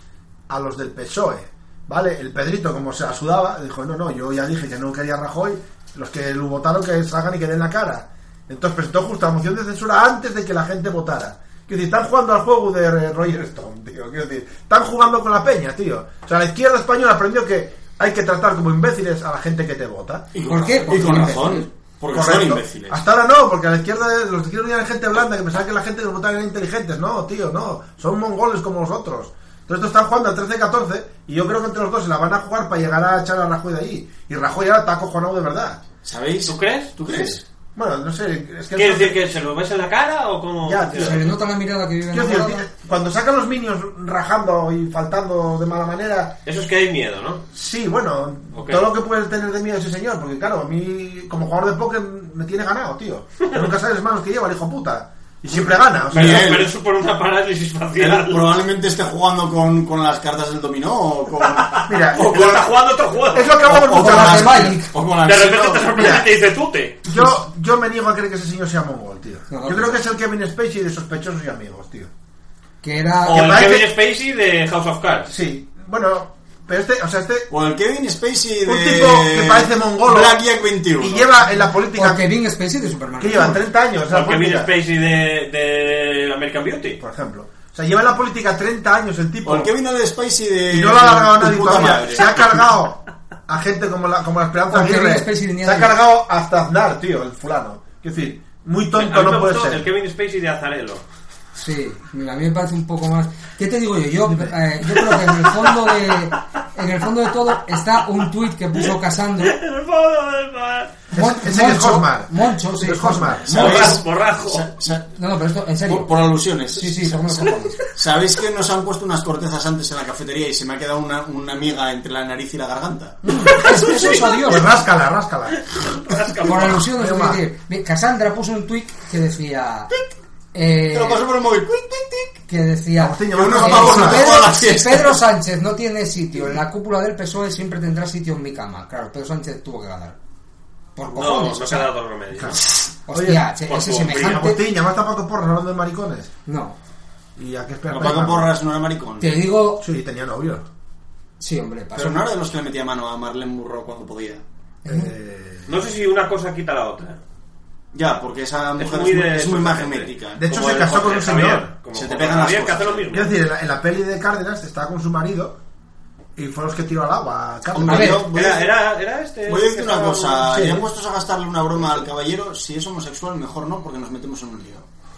a los del PSOE. ¿Vale? El Pedrito, como se la sudaba, dijo: No, no, yo ya dije que no quería a Rajoy. Los que lo votaron que salgan y que den la cara. Entonces presentó justo la moción de censura antes de que la gente votara. Quiero decir, están jugando al juego de eh, Roger Stone, tío. Quiero decir, están jugando con la peña, tío. O sea, la izquierda española aprendió que hay que tratar como imbéciles a la gente que te vota. ¿Y con ¿Por qué? razón. Porque Y con son razón. imbéciles. Porque son imbéciles. Hasta ahora no, porque a la izquierda, los de izquierda eran gente blanda, que pensaban que la gente que los votaba eran inteligentes. No, tío, no. Son mongoles como los otros. Entonces, estos están jugando al 13-14, y yo creo que entre los dos se la van a jugar para llegar a echar a Rajoy de allí. Y Rajoy ahora está acojonado de verdad. ¿Sabéis? ¿Tú crees? ¿Tú crees? Bueno, no sé, es que... ¿Quieres decir que se lo ves en la cara o cómo? Ya, tío. Se le nota la mirada que vive Quiero decir, tío, cuando sacan los minions rajando y faltando de mala manera, Eso es que hay miedo, ¿no? Sí, bueno, Ok. todo lo que puedes tener de miedo ese señor, porque claro, a mí como jugador de póker me tiene ganado, tío. Yo nunca sabes las manos que lleva el hijo puta. Y siempre gana, o sea, Miguel. Pero eso por una parálisis facial. Él probablemente esté jugando con, con las cartas del dominó o con... Mira, o Él está jugando otro juego. es lo que hablamos o con mucho las- más. o con De las- repente te sorprende y te dice tute. Yo, yo me niego a creer que ese señor sea mongol, tío. No, no, Yo creo no. que es el Kevin Spacey de sospechosos y amigos, tío. Que era. O Ah, que el parece- Kevin Spacey de House of Cards. Sí, bueno, pero este, o sea, este... O el Kevin Spacey de... Un Pues tipo que parece mongolo. Black Jack 21. Y lleva en la política... Porque Kevin Spacey de Superman. Que lleva 30 años en O la el Kevin política, Spacey de, de American Beauty. por ejemplo. O sea, lleva en la política 30 años el tipo... O el Kevin de Spacey de... Y no lo ha alargado tu nadie puta todavía. madre. Se ha cargado a gente como la, como la Esperanza Aunque Aguirre. Kevin Spacey tenía Se ha algo. cargado hasta Aznar, tío, el fulano. Es decir, muy A tonto mí me no puede gustó ser. El Kevin Spacey de Azarelo. Sí, mira, a mí me parece un poco más. ¿Qué te digo yo? Yo, eh, yo creo que en el fondo de. En el fondo de todo está un tuit que puso Casandro. Mon- Ese- ese que es Hosmar. Moncho, sí. Es Hosmar. ¿Sabéis? Borrajo. Sa- sa- No, no, pero esto, en serio. Por, por alusiones. Sí, sí, por unos cojones. ¿Sabéis que nos han puesto unas cortezas antes en la cafetería y se me ha quedado una, una miga entre la nariz y la garganta? Mm. Es que eso es odioso. Pues ráscala, ráscala. Por alusión, Pero no mal. sé qué decir. Bien, Cassandra puso un tuit que decía. Eh, Te lo paso por el móvil. que decía Agustín, "Eh, llámame a Pablo, si me Pedro, juego a la si siesta". Pedro Sánchez no tiene sitio en la cúpula del PSOE E, siempre tendrá sitio en mi cama claro Pedro Sánchez tuvo que ganar por No, cojones no o se sea, ha dado remedio. hostia che, ese semejante Agustín, llamaste a Paco Porras hablando de maricones. No. ¿Y a qué esperas? Paco Porras no era maricón. Te digo- Sí, tenía novio. sí hombre pasó Pero no era de los que le metía mano a Marlene Murro cuando podía. ¿Eh? No sé si una cosa quita la otra. Ya, porque esa mujer muy es muy, de- es muy de- magnética. De hecho, Como se el casó con Jorge un Javier. señor. Se te pegan las cosas. Es Eh, decir, en la, en la peli de Cárdenas estaba con su marido y fueron los que tiró al agua. a Cárdenas. Hombre, yo voy Eh, a- este, Voy a decir que una estaba- cosa. sí. Ya puestos a gastarle una broma al caballero, si es homosexual, mejor no, porque nos metemos en un lío.